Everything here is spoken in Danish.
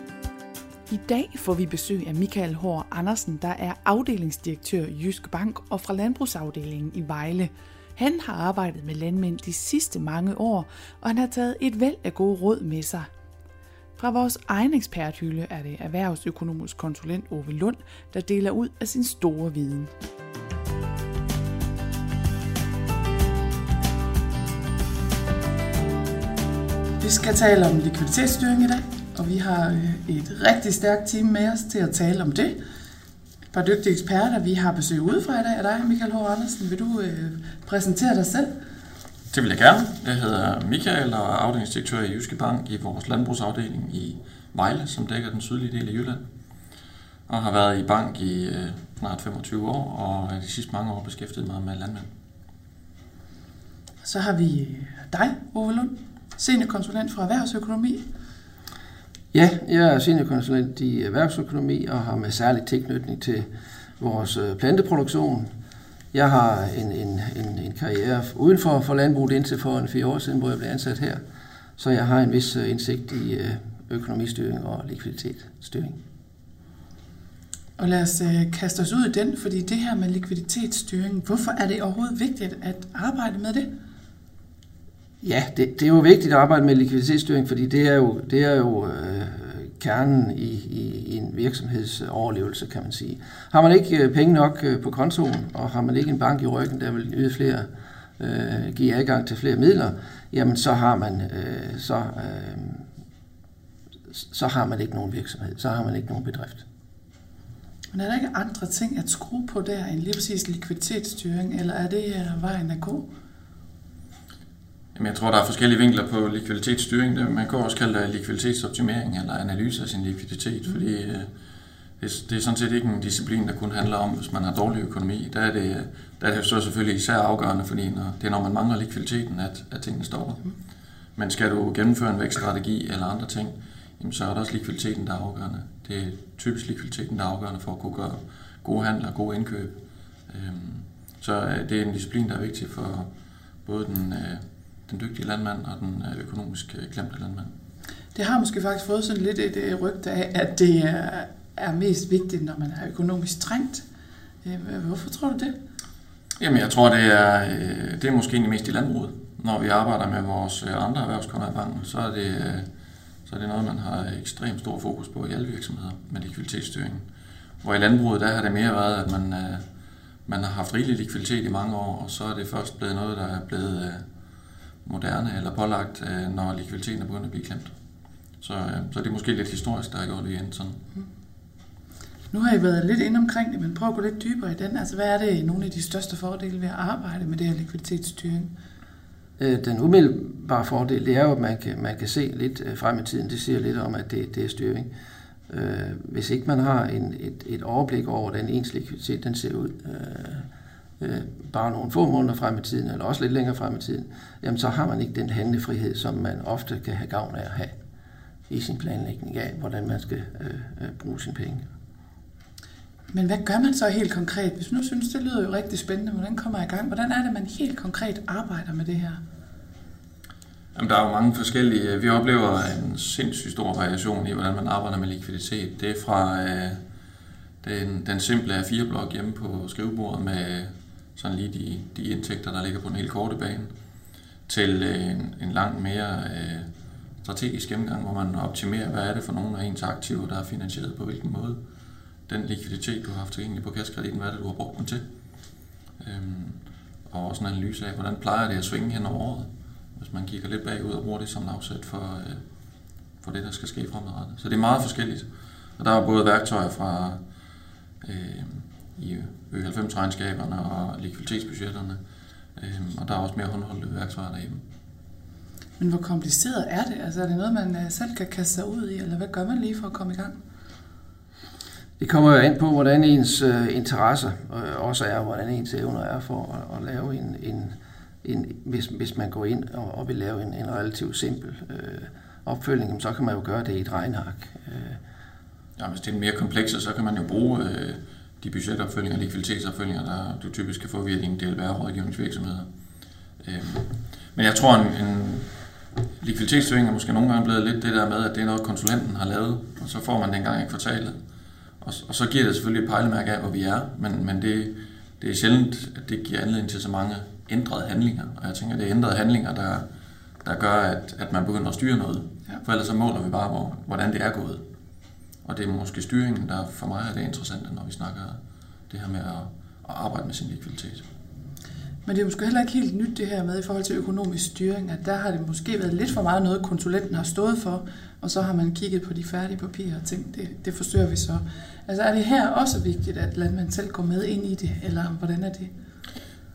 I dag får vi besøg af Michael Hård Andersen, der er afdelingsdirektør i Jyske Bank og fra Landbrugsafdelingen i Vejle. Han har arbejdet med landmænd de sidste mange år, og han har taget et væld af gode råd med sig. Fra vores egen eksperthylde er det erhvervsøkonomisk konsulent Ove Lund, der deler ud af sin store viden. Vi skal tale om likviditetsstyring i dag, og vi har øh, et rigtig stærkt team med os til at tale om det. Et par dygtige eksperter. Vi har besøg udefra i dag af dig, Michael H. Andersen. Vil du øh, præsentere dig selv? Det vil jeg gerne. Jeg hedder Michael og er afdelingsdirektør i Jyske Bank i vores landbrugsafdeling i Vejle, som dækker den sydlige del af Jylland. Og har været i bank i øh, snart 25 år, og de sidste mange år beskæftiget mig med landmænd. Så har vi dig, Ove Lund, seniorkonsulent fra Erhvervsøkonomi. Ja, jeg er seniorkonsulent i erhvervsøkonomi og har med særlig tilknytning til vores øh, planteproduktion. Jeg har en, en, en karriere uden for, for landbruget indtil for en fire år siden, hvor jeg blev ansat her. Så jeg har en vis øh, indsigt i øh, økonomistyring og likviditetsstyring. Og lad os kaste os ud i den, fordi det her med likviditetsstyring, hvorfor er det overhovedet vigtigt at arbejde med det? Ja, det, det er jo vigtigt at arbejde med likviditetsstyring, fordi det er jo, det er jo øh, kernen i, i, i en virksomheds overlevelse, kan man sige. Har man ikke øh, penge nok øh, på kontoen, og har man ikke en bank i ryggen, der vil yde flere, øh, give adgang til flere midler, jamen så har man øh, så, øh, så har man ikke nogen virksomhed, så har man ikke nogen bedrift. Men er der ikke andre ting at skrue på der end lige præcis likviditetsstyring, eller er det øh, vejen at gå? Jamen, jeg tror, der er forskellige vinkler på likviditetsstyring. Man kan også kalde det likviditetsoptimering eller analyse af sin likviditet, mm. fordi øh, det, det er sådan set ikke en disciplin, der kun handler om, hvis man har dårlig økonomi. Der er det, der er det så selvfølgelig især afgørende, fordi når, det er, når man mangler likviditeten, at, at tingene står. Mm. Men skal du gennemføre en vækststrategi eller andre ting, jamen, så er det også likviditeten, der er afgørende. Det er typisk likviditeten, der er afgørende for at kunne gøre gode handler og gode indkøb. Øhm, så øh, det er en disciplin, der er vigtig for både den øh, den dygtige landmand og den øh, økonomisk øh, glemte landmand. Det har måske faktisk fået sådan lidt et øh, rygte af, at det er, mest vigtigt, når man er økonomisk trængt. Hvorfor tror du det? Jamen, jeg tror, det er, det er måske egentlig mest i landbruget. Når vi arbejder med vores andre erhvervskunder i banken, så er det, så er det noget, man har ekstremt stor fokus på i alle virksomheder med likviditetsstyring. Hvor i landbruget, der har det mere været, at man, man har haft rigelig likviditet i mange år, og så er det først blevet noget, der er blevet moderne eller pålagt, øh, når likviditeten er begyndt at blive klemt. Så, øh, så det er måske lidt historisk, der har gjort det igen sådan. Mm. Nu har I været lidt inde omkring det, men prøv at gå lidt dybere i den. Altså, hvad er det nogle af de største fordele ved at arbejde med det her likviditetsstyring? Øh, den umiddelbare fordel, det er jo, at man kan, man kan se lidt frem i tiden. Det siger lidt om, at det, det er styring. Hvis ikke man har en, et, et overblik over, hvordan ens likviditet den ser ud, øh, bare nogle få måneder frem i tiden, eller også lidt længere frem i tiden, jamen så har man ikke den handlefrihed, som man ofte kan have gavn af at have i sin planlægning af, hvordan man skal øh, øh, bruge sine penge. Men hvad gør man så helt konkret? Hvis nu synes, det lyder jo rigtig spændende, hvordan kommer jeg i gang? Hvordan er det, man helt konkret arbejder med det her? Jamen, der er jo mange forskellige. Vi oplever en sindssygt stor variation i, hvordan man arbejder med likviditet. Det er fra øh, den, den simple A4-blok hjemme på skrivebordet med sådan lige de, de indtægter, der ligger på den helt korte bane, til øh, en, en langt mere øh, strategisk gennemgang, hvor man optimerer, hvad er det for nogle af ens aktiver, der er finansieret på hvilken måde. Den likviditet, du har haft tilgængelig på kassekreditten, hvad er det, du har brugt den til? Øhm, og også en analyse af, hvordan plejer det at svinge hen over året, hvis man kigger lidt bagud og bruger det som afsæt for, øh, for det, der skal ske fremadrettet. Så det er meget forskelligt. Og der er både værktøjer fra øh, i Ø90-regnskaberne og likviditetsbudgetterne. Øhm, og der er også mere håndholdte værktøjer derhjemme. Men hvor kompliceret er det? Altså er det noget, man øh, selv kan kaste sig ud i, eller hvad gør man lige for at komme i gang? Det kommer jo ind på, hvordan ens øh, interesser øh, også er, hvordan ens evner er for at, at lave en, en, en hvis, hvis man går ind og, og vil lave en, en relativt simpel øh, opfølgning, så kan man jo gøre det i et regnark. Øh. Ja, hvis det er mere komplekse, så kan man jo bruge øh, de budgetopfølgninger og likviditetsopfølgninger, der du typisk kan få via dine DLR-rådgivningsvirksomheder. Øhm, men jeg tror, en, en likviditetsstyring er måske nogle gange blevet lidt det der med, at det er noget, konsulenten har lavet, og så får man det en gang i kvartalet. Og, og så giver det selvfølgelig et pejlemærke af, hvor vi er, men, men det, det er sjældent, at det giver anledning til så mange ændrede handlinger. Og jeg tænker, det er ændrede handlinger, der, der gør, at, at man begynder at styre noget. Ja. For ellers så måler vi bare, hvor, hvordan det er gået. Og det er måske styringen, der for mig er det interessante, når vi snakker det her med at, at arbejde med sin likviditet. Men det er måske heller ikke helt nyt det her med i forhold til økonomisk styring, at der har det måske været lidt for meget noget, konsulenten har stået for, og så har man kigget på de færdige papirer og tænkt, det, det forstyrrer vi så. Altså er det her også vigtigt, at landmanden selv går med ind i det, eller hvordan er det?